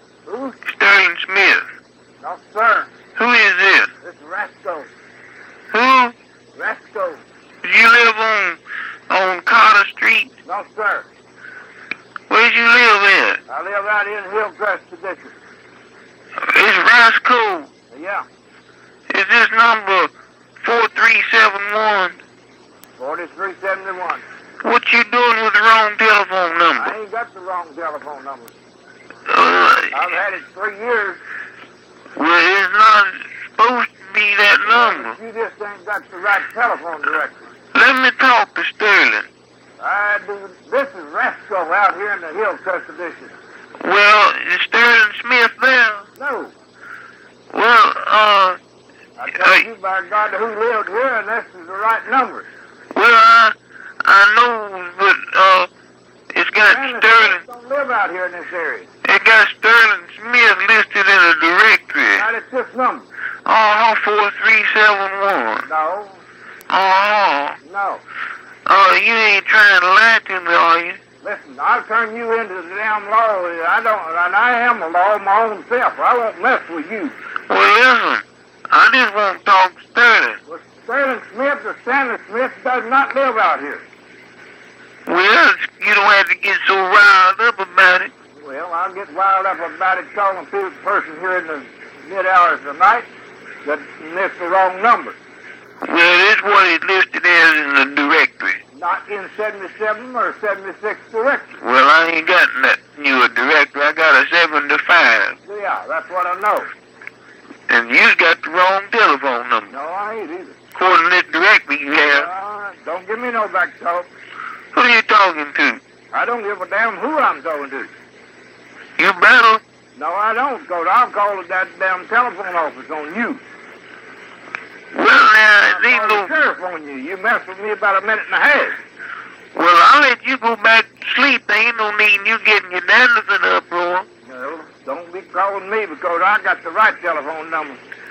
Who? Sterling Smith. No, sir. Who is this? It's Rasco. Who? Rasco. Do you live on on Carter Street? No, sir. Where'd you live at? I live out in Hillcrest Tradition. It's Roscoe. Yeah. Is this number four three seven one? 4371. What you doing with the wrong telephone number? I ain't got the wrong telephone number. I've Uh, had it three years. well, it's not supposed to be that number. You just ain't got the right telephone directory. Let me talk to Sterling. I do. This is Rasco out here in the Hillcrest Tradition. Well, is Sterling Smith there? No. Well, uh, I Hey. tell you by God who lived here, and this is the right number. well, I, I know, but, uh, it's got Man, the Sterling, Smiths don't live out here in this area. it got Sterling Smith listed in the directory. Not at this number. Uh-huh, 4371. No, Uh-huh. no. Oh, you ain't trying to lie to me, are you? Listen, I'll turn you into the damn law. I don't, and I am the law of my own self. I won't mess with you. Well, listen, I just want to talk to Sterling. But Sterling Smith or Stanley Smith does not live out here. Well, you don't have to get so riled up about it. Well, I'll get wild up about it calling a person here in the mid hours of the night that missed the wrong number. Well, it's what it listed as in the directory. Not in 77 or 76 direction. Well, I ain't got nothing. You a director. I got a 75. Yeah, that's what I know. And you got the wrong telephone number. No, I ain't either. According to this directory you have, Uh, don't give me no back talk. who you talking to? I don't give a damn who I'm going to. You battle? No, I don't go. I'll call that damn telephone office on you. Well, now, it I'll ain't call the no... sheriff on you. You messed with me about a minute and a half. Well, I'll let you go back to sleep. There ain't no need in you getting your dandruff in the uproar. No, don't be calling me because I got the right telephone number.